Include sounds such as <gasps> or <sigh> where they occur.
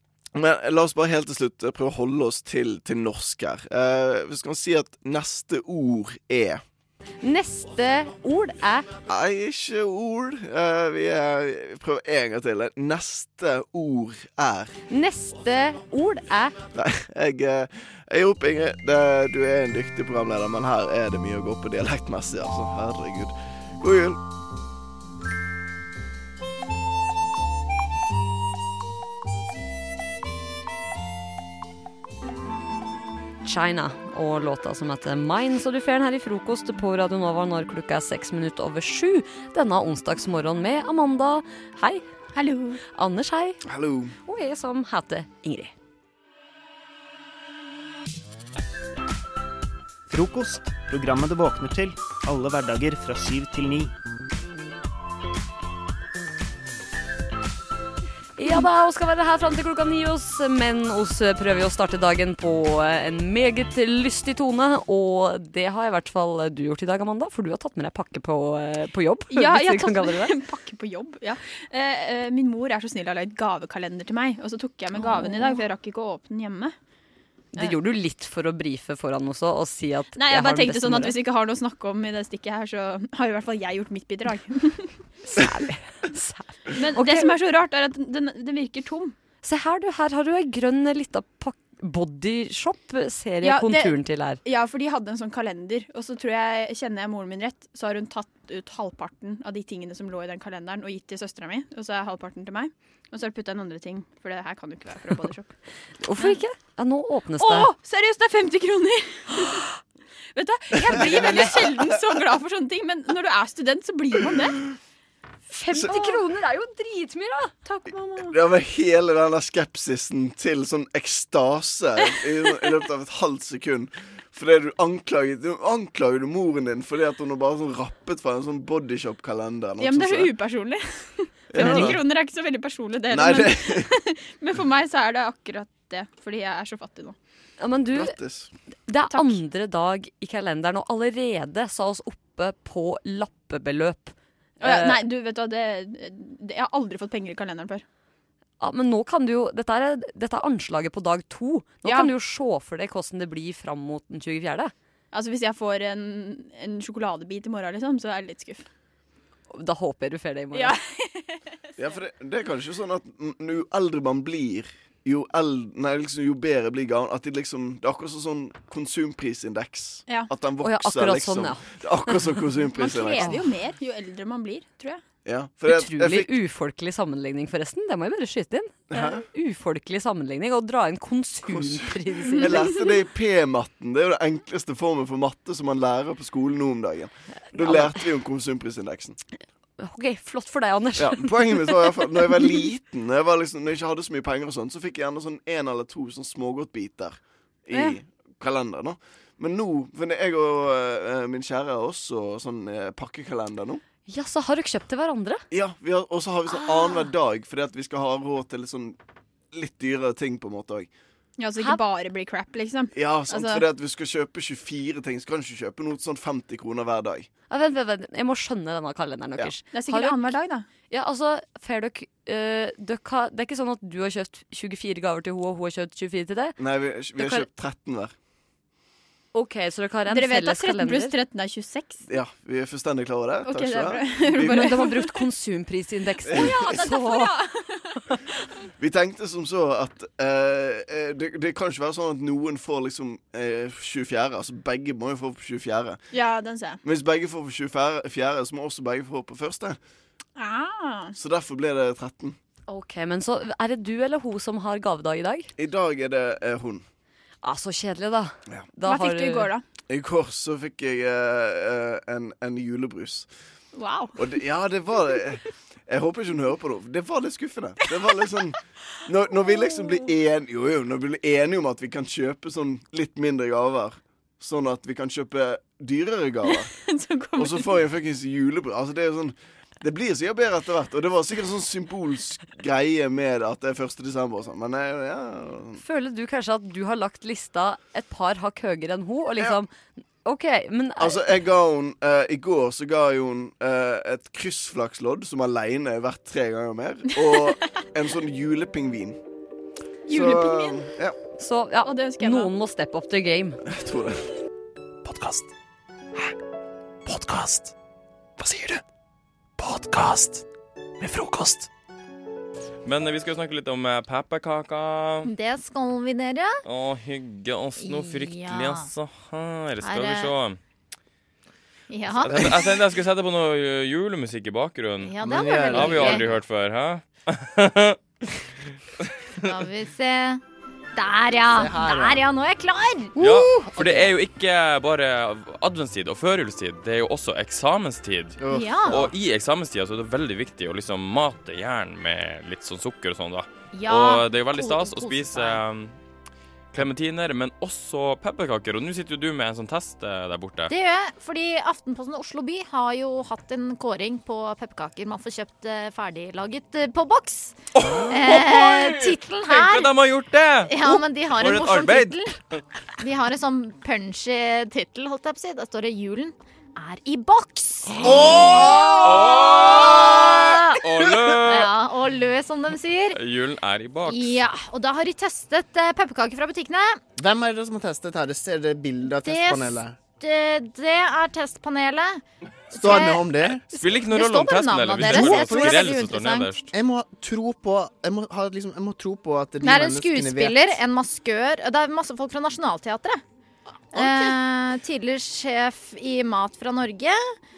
men la oss bare helt til slutt prøve å holde oss til, til norsk her. Eh, vi skal si at neste ord er Neste ord er Nei, ikke ord. Eh, vi er, prøver en gang til. Neste ord er Neste ord er Nei, jeg, eh, jeg gir opp, Ingrid. Det, du er en dyktig programleder, men her er det mye å gå på dialektmessig, altså. Herregud. God jul. China og låta som heter Mine, så du får den her i frokost på Radio Nova når klokka er seks minutter over sju denne onsdagsmorgenen med Amanda. Hei. Hallo. Anders, hei. Hallo. Og jeg som heter Ingrid. Frokost, programmet du våkner til. Alle hverdager fra syv til ni. Ja da, vi skal være her fram til klokka ni, oss, men oss prøver jo å starte dagen på eh, en meget lystig tone. Og det har i hvert fall eh, du gjort i dag, Amanda, for du har tatt med deg pakke på, eh, på jobb. Ja, <laughs> hvis jeg har vi kan tatt kalle det med <laughs> det. en pakke på jobb. Ja. Eh, eh, min mor er så snill og har lagd gavekalender til meg, og så tok jeg med gaven i dag, for jeg rakk ikke å åpne den hjemme. Det gjorde du litt for å brife foran også og si at Nei, jeg, har bare den tenkte beste sånn at mora. Hvis vi ikke har noe å snakke om i det stikket her, så har i hvert fall jeg gjort mitt <laughs> bidrag. Men Ok. det som er så rart, er at den, den virker tom. Se her, du. Her har du ei grønn lita pakke. Bodyshop ser jeg Ja, det- konturen til her. Ja, for de hadde en sånn kalender, og så tror jeg, kjenner jeg moren min rett, så har hun tatt ut halvparten av de tingene som lå i den kalenderen, og gitt til søstera mi, og så er halvparten til meg. Og så har jeg putta inn andre ting, for det her kan jo ikke være fra Bodyshop. Hvorfor ikke? Ja, nå åpnes Å, det. seriøst, det er 50 kroner! <gasps> Vet du, Jeg blir <laughs> veldig sjelden så glad for sånne ting, men når du er student, så blir man det. 50 kroner er jo dritmye, da! Takk, mamma. Det var hele den der skepsisen til sånn ekstase i, i løpet av et halvt sekund. Fordi du anklaget, du anklaget moren din fordi at hun bare sånn rappet fra en sånn bodyshop-kalender. eller noe Ja, men det er sånt. så upersonlig. <laughs> Ja. 50 kroner er ikke så veldig personlig, det Nei, heller. det, <laughs> Men, men for meg så er det akkurat det, fordi jeg er så fattig nå. Ja, men du, Grattis. det er andre dag i kalenderen, og allerede sa oss oppe på lappebeløp. Å ja, Eh, nei, du vet du hva, det, det, jeg har aldri fått penger i kalenderen før. ja, men nå kan du jo Dette er, dette er anslaget på dag to. Nå Ja. kan du jo se for deg hvordan det blir fram mot den 24. Altså Hvis jeg får en, en sjokoladebit i morgen, liksom, så er jeg litt skuff. Da håper jeg du får det i morgen. Ja. ja, for det, det er kanskje sånn at n- jo eldre man blir, jo, eld, nei, liksom, jo bedre blir gaven. At det liksom Det er akkurat sånn, sånn konsumprisindeks. Ja. At den Å ja, vokser, akkurat liksom. sånn, ja. Det er akkurat <laughs> som liksom. Man konsumprisindeksen. krever jo mer jo eldre man blir, tror jeg. Ja, for jeg- jeg Utrolig ufolkelig sammenligning, forresten. Det må jeg bare skyte inn. Hæ? Ufolkelig sammenligning. Å dra inn konsumprisindeksen. Jeg leste det i P-matten. Det er jo den enkleste formen for matte som man lærer på skolen nå om dagen. Da lærte vi om konsumprisindeksen. OK, flott for deg, Anders. Ja, poenget mitt var i hvert fall Når jeg <laughs> var liten, når jeg, var liksom, når jeg ikke hadde så mye penger, og sånn så fikk jeg gjerne sånn en eller to sånn smågodtbiter i Ja. kalenderen. da. Men nå for Jeg og eh, min kjære har også sånn eh, pakkekalender nå. Ja, så har dere kjøpt til hverandre? Ja, vi har- Og så har vi sånn annenhver dag, fordi at vi skal ha råd til litt sånn litt dyrere ting, på en måte òg. Ja, så det ikke bare blir crap, liksom. Ja, sant, Altså- fordi at hvis du skal kjøpe 24 ting, så kan du ikke kjøpe noe sånn 50 kroner hver dag. Ja, vent, vent, vent. Jeg må skjønne denne kalenderen deres. Det er Har sikkert dere- annenhver dag, da. Ja, altså, fair dere, eh, dere har, Det er ikke sånn at du har kjøpt 24 gaver til henne, og hun har kjøpt 24 til deg? Nei, vi, vi Dere har har- kjøpt 13 hver. OK, så dere har en Dere vet at felles 13 kalender? pluss 13 er 26? Ja, vi er fullstendig klar over det. Ok, Takk det er skal du ha. bra. <laughs> Vi- Men de har brukt konsumprisindeksen. Å ja, <laughs> det er derfor, Vi tenkte som så at eh, eh, det, det kan ikke være sånn at noen får liksom eh, 24. Altså begge må jo få på 24. Ja, den ser jeg. Men hvis begge får på 24, så må også begge få på første. Ah. Så derfor ble det 13. OK, men så er det du eller hun som har gavedag i dag? I dag er det eh, hun. Ah, så kjedelig, da. Hva fikk du i går, da? I går så fikk jeg eh, eh, en, en julebrus. Wow. Og det, ja, det var jeg, jeg håper ikke hun hører på det. Det var litt skuffende. Det var litt sånn Når, når vi liksom blir enige Jo, jo, når vi blir enige om at vi kan kjøpe sånn litt mindre gaver, sånn at vi kan kjøpe dyrere gaver, og så får jeg en fuckings julebrus Altså, det er jo sånn det blir sikkert bedre etter hvert, og det var sikkert en sånn symbolsk greie med at det er 1. desember og sånn, men jeg, ja, Føler du kanskje at du har lagt lista et par hakk høyere enn hun, og liksom OK, men Altså, jeg ga hun eh, I går så ga jeg hun eh, et kryssflakslodd som aleine er verdt tre ganger mer, og en sånn julepingvin. Så, Julepingvin? Ja. Så ja, noen må steppe opp the game. Jeg tror det. Podkast. Podkast. Hva sier du? Podkast med frokost. Men eh, vi skal jo snakke litt om eh, pepperkaker. Det skal vi, dere. Å, hygge oss noe fryktelig, Ja. altså. Her skal Er vi det- se. Ja. Jeg, tenkte- jeg tenkte jeg skulle sette på noe eh, julemusikk i bakgrunnen. Ja, det hadde vært veldig har vi jo aldri hyggelig. hørt før, hæ? <laughs> Skal vi se. Se her, Der, ja. ja. Der, ja. Nå er jeg klar. Ja, for det er jo ikke bare adventstid og førjulstid, det er jo også eksamenstid. Ja. Og i eksamenstida så er det veldig viktig å liksom mate hjernen med litt sånn sukker og sånn, da. Ja. Og det er jo veldig stas å Kos- kos spise um, klementiner, men også pepperkaker. Og nå sitter jo du med en sånn test eh, der borte. Det gjør jeg, fordi Aftenposten Oslo by har jo hatt en kåring på pepperkaker man får kjøpt eh, ferdiglaget eh, på boks. Eh, Tittelen Tenk at her de har gjort det! Ja, men de har For en et morsom arbeid! tittel. De har en sånn punchy tittel, holdt jeg på å si. Der står det 'Julen er i boks'. <laughs> Og lø- Ja, og lø, som de sier. Julen er i bak. Ja, og da har de testet eh, pepperkaker fra butikkene. Hvem er det som har testet her? Det ser det bildet av Det testpanelet. Det, det er testpanelet. Står det noe om det? Spiller ikke noen rolle om testen eller hvis det Hvorfor? er bare skrell som står nederst. Jeg må tro på Jeg må, ha, liksom, jeg må tro på at de Det er en menneskene skuespiller, vet en maskør Det er masse folk fra Nationaltheatret. Eh, tidligere sjef i Mat fra Norge.